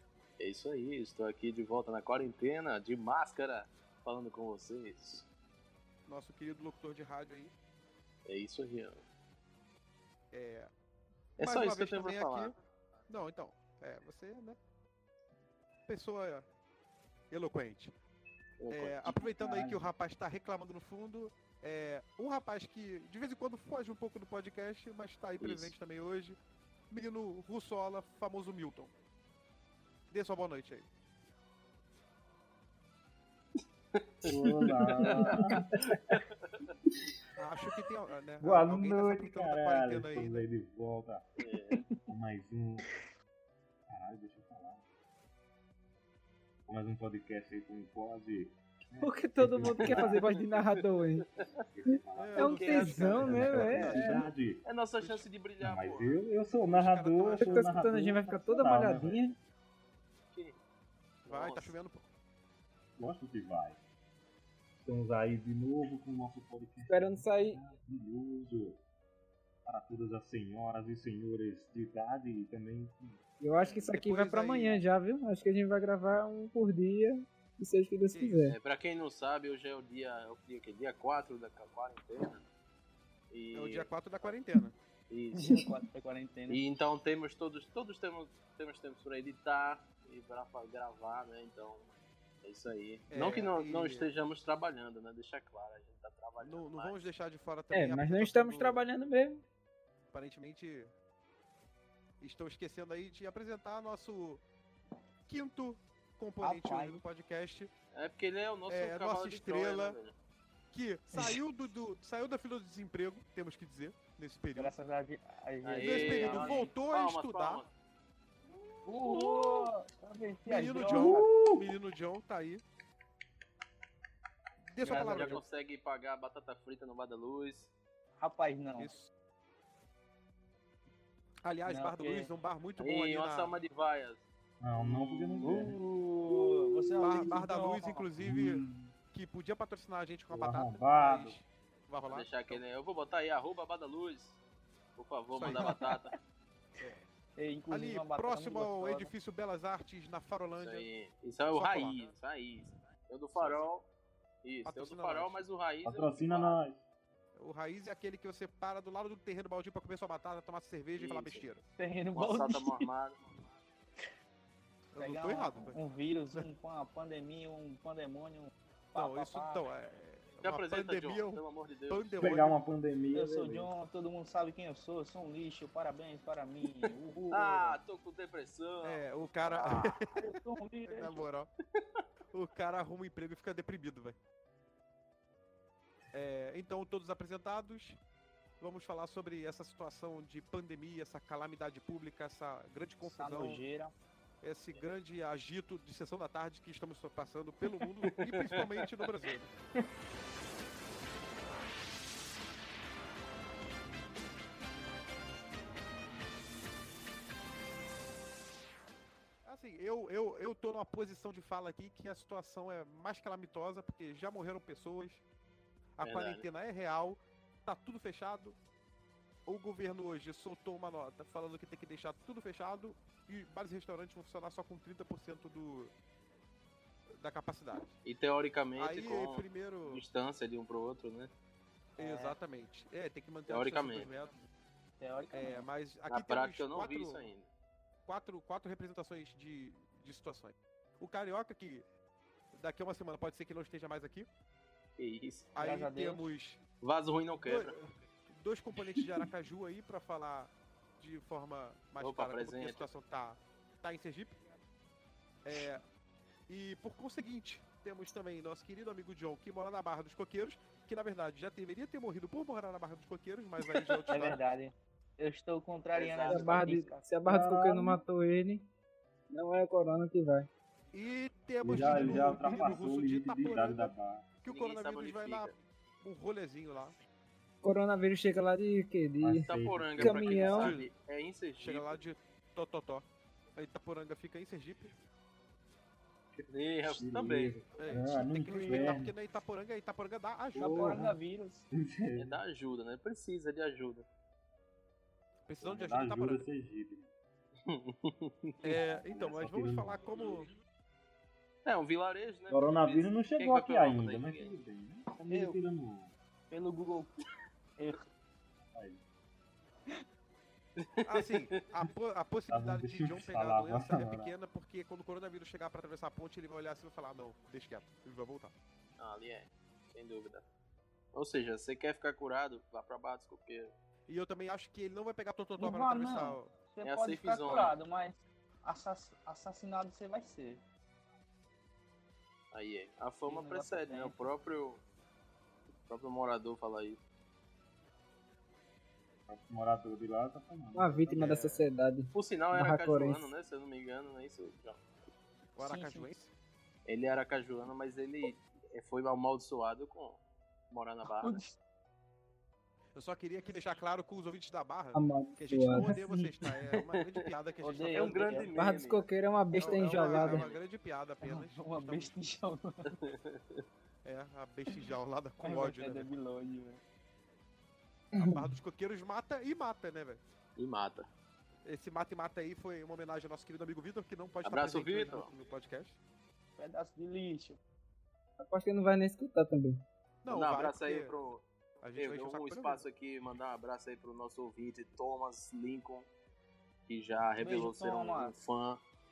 É isso aí, estou aqui de volta na quarentena, de máscara, falando com vocês. Nosso querido locutor de rádio aí. É isso aí. ó. É, É Mais só uma isso que eu vez tenho pra também falar. aqui- Não, então. É, você, né? Pessoa eloquente. Eu É, aproveitando aí que o rapaz tá reclamando no fundo. É, um rapaz que de vez em quando foge um pouco do podcast, mas tá aí Isso. presente também hoje. Menino Russola, famoso Milton. Dê sua boa noite aí. Olá. Acho que tem, ah, né? Boa alguém tá se noite, aproveitando da caralho. quarentena aí, Estamos né? aí de volta É, com mais um. Caralho, deixa eu falar. Com mais um podcast aí com pode. Por que todo mundo quer fazer voz de narrador, hein? É um Porque acho que- tesão, né, velho? Verdade. é nossa chance de brilhar, Mas pô. eu, eu sou o narrador. Os caras Você sou que tá o escutando, narrador a gente vai ficar toda profissional, né, velho? malhadinha. Vai, tá Nossa. chovendo. pô. Lógico que vai. Estamos aí de novo com o nosso podcast Esperando sair. maravilhoso. Para todas as senhoras e senhores de idade e também Eu acho que isso aqui vai Depois pra aí- amanhã já, viu? Acho que a gente vai gravar um por dia, e seja o que Deus Isso. quiser. É, pra quem não sabe, hoje é o dia, é o dia, que é dia 4 da ca- quarentena. E, É o dia 4 da quarentena. e- Dia 4 da Né? quarentena. e então temos todos, todos temos, temos tempos pra editar e pra fa- gravar, né? Então é isso aí. É, não que não, e- não estejamos trabalhando, né? Deixa claro, a gente tá trabalhando. Não, não mas- vamos deixar de fora também. É, a mas não participação estamos do- trabalhando mesmo. aparentemente estou esquecendo aí de apresentar nosso quinto componente Rapaz. hoje do podcast É porque ele é o nosso É, a cavalo nossa de Troia, estrela. né, velho? que saiu do, do- saiu da fila do desemprego, temos que dizer, nesse período. Graças a Deus. Aê, Nesse período palmas, voltou a palmas, estudar. palmas. Uhul! Travesti a Menino João. John, menino John tá aí. Dê sua Graças palavra, Já John. consegue pagar batata frita no Badaluz. Rapaz, não. Isso. Aliás, Não, Bar do porque- Luiz é um bar muito bom ali E uma na salma de vaias. Não, não porque não quer. Uhul! Você é um bar, amigo Bar do da então, John. Luz, inclusive, Hum. que podia patrocinar a gente com a O batata. arrombado. mas Vai Vou rolar? deixar aquele. Eu vou botar aí arroba Badaluz. Por favor, Então. Isso aí. Então, mandar batata. Ei, inclusive, Ali, uma batata próximo muito ao gostosa. edifício Belas Artes, na Isso Farolândia. aí. Isso é o Só colar. raiz, raiz. Eu do farol. Isso, eu do Patrocina farol, nós. mas o raiz. é o Patrocina farol. nós. O raiz é aquele que você para do lado do terreno baldio pra comer sua batata, tomar cerveja e falar Isso. besteira. Terreno Uma baldio. salta mormada. tá- Eu não pegar tô um, errado, né? Então, velho. um vírus, um, uma pandemia, um pandemônio. um pá, Não, pá, isso pá. então é. Me uma apresenta, pandemia, John, um pelo amor de Deus. pandemônio. um Pegar uma pandemia. Eu sou o beleza. John, todo mundo sabe quem eu sou, eu sou um lixo, parabéns para mim. Uhul. tá Ah, tô com depressão. um É, o cara. eu sou um lixo. Na moral. O cara arruma um emprego e fica deprimido, velho. É, então, todos apresentados, vamos falar sobre essa situação de pandemia, essa calamidade pública, essa grande Essa confusão, nojeira. esse grande agito de sessão da tarde que estamos passando pelo mundo e principalmente no Brasil. Assim, eu, eu, eu tô numa posição de fala aqui que a situação é mais calamitosa, porque já morreram pessoas, a Verdade. quarentena é real, tá tudo fechado. O governo hoje soltou uma nota falando que tem que deixar tudo fechado e bares e restaurantes vão funcionar só com 30% do, da capacidade. E teoricamente, Aí, com primeiro. distância de um pro outro, né? Exatamente. É, tem que manter Teoricamente. a distância de dois metros. Teoricamente. É, mas aqui Na temos prática, eu não quatro, um. vi isso ainda. quatro, quatro representações de, de situações. O carioca, que daqui a uma semana pode ser que não esteja mais aqui. Que isso. Aí Graças a Deus. temos Vaso ruim não dois, quebra. dois componentes de Aracaju aí pra falar de forma mais Opa, clara porque a presente. situação tá, tá em Sergipe. É, e por conseguinte, temos também nosso querido amigo John, que mora na Barra dos Coqueiros, que na verdade já deveria ter morrido por morar na Barra dos Coqueiros, mas aí já é outra É história. verdade. Eu estou contrariando Exato. as Se a barra de, estatísticas. se a barra de coqueiro não matou ele, não é o corona que vai. E Ele temos já, um- de ele novo já o querido ultrapassou o russo né? de limite de idade da Itaporanga, barra. que o Ninguém sabe coronavírus onde vai fica. lá, um rolezinho lá. Coronavírus chega lá de quê? De Mas- Itaporanga, Caminhão. pra quem não sabe, é em Chega Sergipe. lá de Tototó. Aí Itaporanga fica em Sergipe. Ih, rapaz, também. É, Ah, no tem que respeitar, inferno. porque na Itaporanga, Itaporanga dá ajuda. Tá coronavírus. É da ajuda, né? Precisa de ajuda. Precisando de é Dá ajuda, ajuda Itaporanga. Sergipe. É, então, Só mas vamos que- falar como. É, um vilarejo, né? Coronavírus não Quem chegou é aqui campeão do ainda, mundo mas aí? tudo bem, né? Eu. Tá tirando Pelo Google. Eu- Assim, a, po- a possibilidade de Tá deixa eu John te pegar a falar, doença mano. é pequena, porque quando o coronavírus chegar pra atravessar a ponte, ele vai olhar assim e vai falar: não, deixa quieto, ele vai voltar. Ah, ali é, sem dúvida. Ou seja, você quer ficar curado, vá pra Barra dos Coqueiros. E eu também acho que ele não vai pegar Tototó Não pra vai, atravessar. não. o- Você É a pode safe ficar zone. curado, mas assass- assassinado você vai ser. Aí é. A fama Esse negócio precede, né? tem. O próprio, o próprio morador fala isso. O morador de lá tá falando. uma vítima É. da sociedade. Por sinal, era Barra cajuano, Corense. né? Se eu não me engano, não é isso, João? O Aracajuense. Ele era cajuano, mas ele é, foi amaldiçoado com morar na Barra. né? Eu só queria aqui deixar claro com os ouvintes da Barra Ah, que a gente não Amaldiçoada. odeia vocês, tá? É uma grande piada que a gente tá Odeio, É um fazendo. grande Barra meme. Barra dos coqueiros é uma besta É uma- É enjaulada. uma grande piada apenas. Uma besta enxalgada. É, a besta enjaulada com ódio, né? velho? velho. A Barra dos Coqueiros mata e mata, né, velho? E mata. Esse mata e mata aí foi uma homenagem ao nosso querido amigo Vitor, que não pode Abraço, estar presente Vitor. hoje no- no podcast. Pedaço de lixo. Aposto que não vai nem escutar também. Não, Dá um vai, abraço aí porque pro. A gente Eu vai encher o dou saco um pra espaço aqui, mandar um abraço aí pro nosso ouvinte, Thomas Lincoln, que já Beijo, revelou ser um, Thomas. fã.